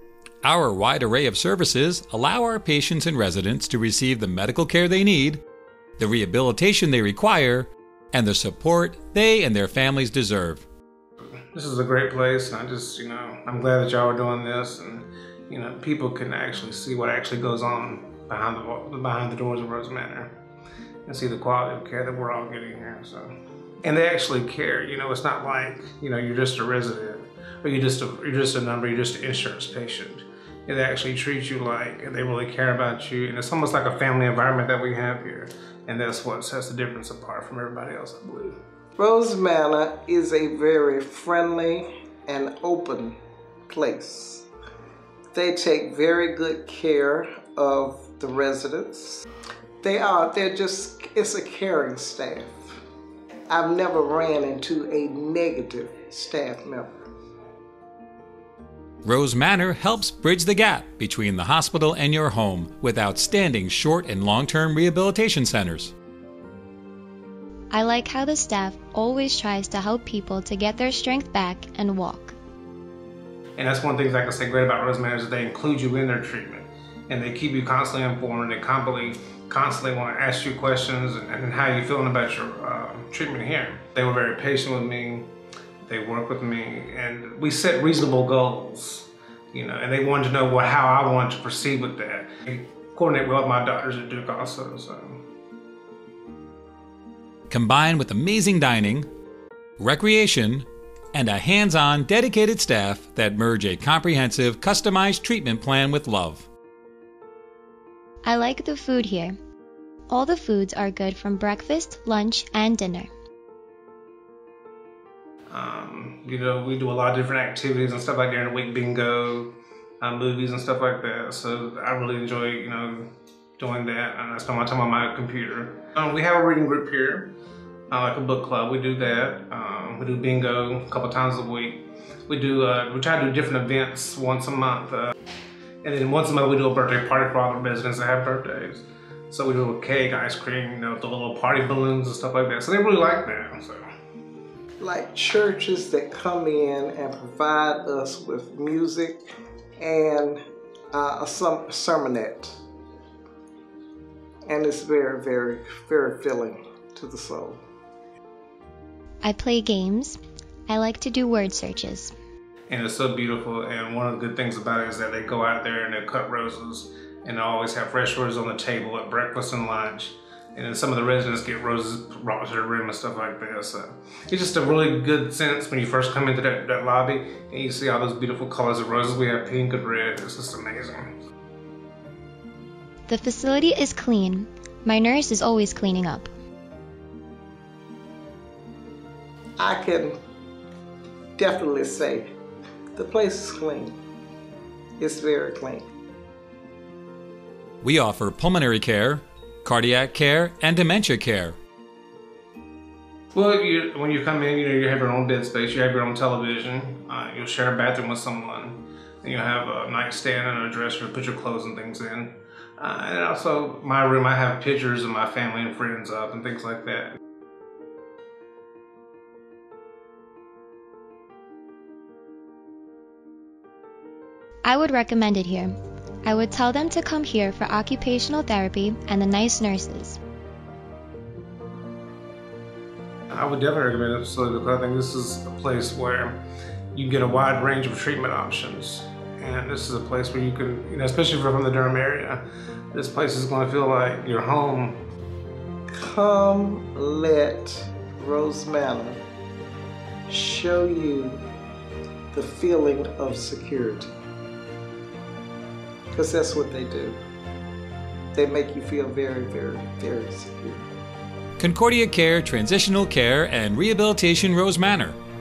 Our wide array of services allow our patients and residents to receive the medical care they need, the rehabilitation they require, and the support they and their families deserve. This is a great place, and I just, you know, I'm glad that y'all are doing this, and you know, people can actually see what actually goes on behind the behind the doors of Rose Manor and see the quality of care that we're all getting here. So, and they actually care. You know, it's not like you know you're just a resident or you just a, you're just a number. You're just an insurance patient. They actually treat you like and they really care about you, and it's almost like a family environment that we have here, and that's what sets the difference apart from everybody else, I believe. Rose Manor is a very friendly and open place. They take very good care of the residents. They are, they're just, it's a caring staff. I've never ran into a negative staff member. Rose Manor helps bridge the gap between the hospital and your home with outstanding short and long term rehabilitation centers. I like how the staff always tries to help people to get their strength back and walk. And that's one thing I can say great about Rose Manor is that they include you in their treatment and they keep you constantly informed. They constantly, constantly want to ask you questions and, and how you're feeling about your uh, treatment here. They were very patient with me. They work with me, and we set reasonable goals. You know, and they wanted to know what how I wanted to proceed with that. They coordinate well with my doctors at Duke also. So. Combined with amazing dining, recreation, and a hands on, dedicated staff that merge a comprehensive, customized treatment plan with love. I like the food here. All the foods are good from breakfast, lunch, and dinner. Um, you know, we do a lot of different activities and stuff like during the week, bingo, uh, movies and stuff like that. So I really enjoy, you know, doing that. And I spend my time on my computer. Um, we have a reading group here, uh, like a book club. We do that. Um, we do bingo a couple times a week. We do, uh, we try to do different events once a month. Uh, and then once a month we do a birthday party for all the residents that have birthdays. So we do a cake, ice cream, you know, the little party balloons and stuff like that. So they really like that. So. Like churches that come in and provide us with music and uh, a sermonette. And it's very, very, very filling to the soul. I play games. I like to do word searches and it's so beautiful. And one of the good things about it is that they go out there and they cut roses, and they always have fresh roses on the table at breakfast and lunch. And then some of the residents get roses brought to their room and stuff like that. So it's just a really good sense when you first come into that, that lobby and you see all those beautiful colors of roses. We have pink and red. It's just amazing. The facility is clean. My nurse is always cleaning up. I can definitely say the place is clean. It's very clean. We offer pulmonary care, cardiac care, and dementia care. Well, you, when you come in, you know you have your own bed space, you have your own television, uh, you'll share a bathroom with someone, and you'll have a nightstand and a dresser to put your clothes and things in. Uh, and also, my room, I have pictures of my family and friends up and things like that. I would recommend it here. I would tell them to come here for occupational therapy and the nice nurses. I would definitely recommend it facility because I think this is a place where you get a wide range of treatment options. And this is a place where you can, you know, especially if you're from the Durham area, this place is going to feel like your home. Come let Rose Manor show you the feeling of security because that's what they do. They make you feel very, very, very secure. Concordia Care Transitional Care and Rehabilitation Rose Manor.